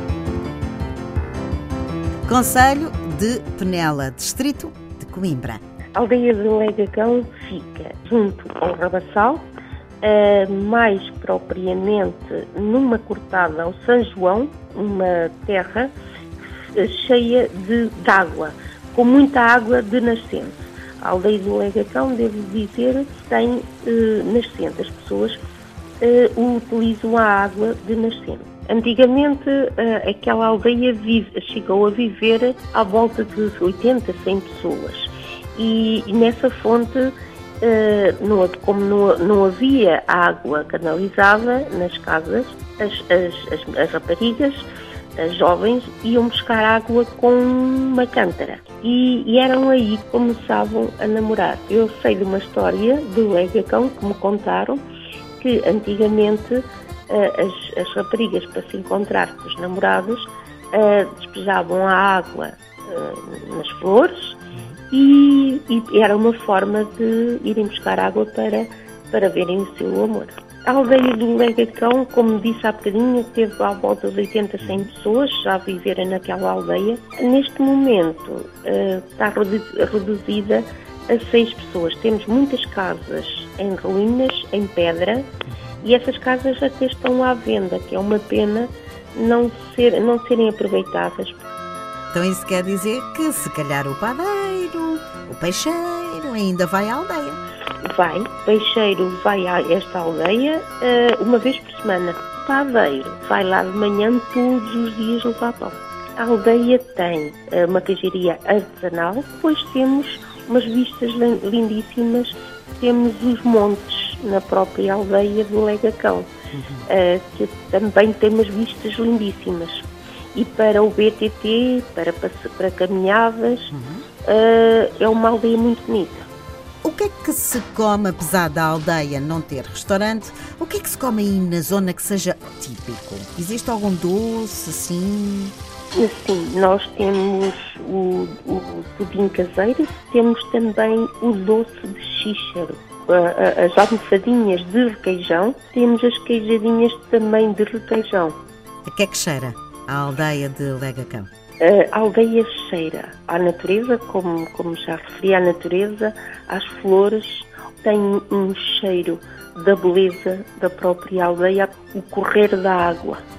Conselho de Penela, Distrito de Coimbra. A aldeia de Legacão fica junto ao Rabassal, uh, mais propriamente numa cortada ao São João, uma terra uh, cheia de, de, água, com muita água de nascente. A aldeia de Legacão, devo dizer, tem uh, nascente. As pessoas utilizam a água de nascente. Antigamente, aquela aldeia vive, chegou a viver à volta de 80, 100 pessoas. E, e nessa fonte Uh, não, como não, não, havia água canalizada nas casas, as, as, as, as, raparigas, as jovens, iam buscar água com uma cântara. E, e, eram aí que começavam a namorar. Eu sei de uma história do Legacão que me contaram que antigamente uh, as, raparigas, para se encontrar com os namorados, uh, despejavam a água nas flores e, e, era uma forma de irem buscar água para, para verem o seu amor. A aldeia do Legacão, como disse há bocadinho, teve à volta de 80, 100 pessoas já viverem naquela aldeia. Neste momento uh, está reduzida a 6 pessoas. Temos muitas casas em ruínas, em pedra, e essas casas até estão à venda, que é uma pena não, ser, não serem aproveitadas. Então isso quer dizer que se calhar o padeiro, o peixeiro ainda vai à aldeia. Vai, o peixeiro vai a esta aldeia uh, uma vez por semana. O padeiro vai lá de manhã todos os dias levar pão. A aldeia tem uh, uma queijaria artesanal, depois temos umas vistas lindíssimas, temos os montes na própria aldeia do Legacão, uh, que também tem umas vistas lindíssimas e para o BTT, para, para caminhadas, uhum. uh, é uma aldeia muito bonita. O que é que se come, apesar da aldeia não ter restaurante, o que é que se come aí na zona que seja típico? Existe algum doce, assim? Sim, nós temos o, o pudim caseiro, temos também o doce de xíxaro, as almofadinhas de requeijão, temos as queijadinhas também de requeijão. A que é que cheira? A aldeia de Legacão? A aldeia cheira à natureza, como, como já referi, à natureza, às flores, tem um cheiro da beleza da própria aldeia, o correr da água.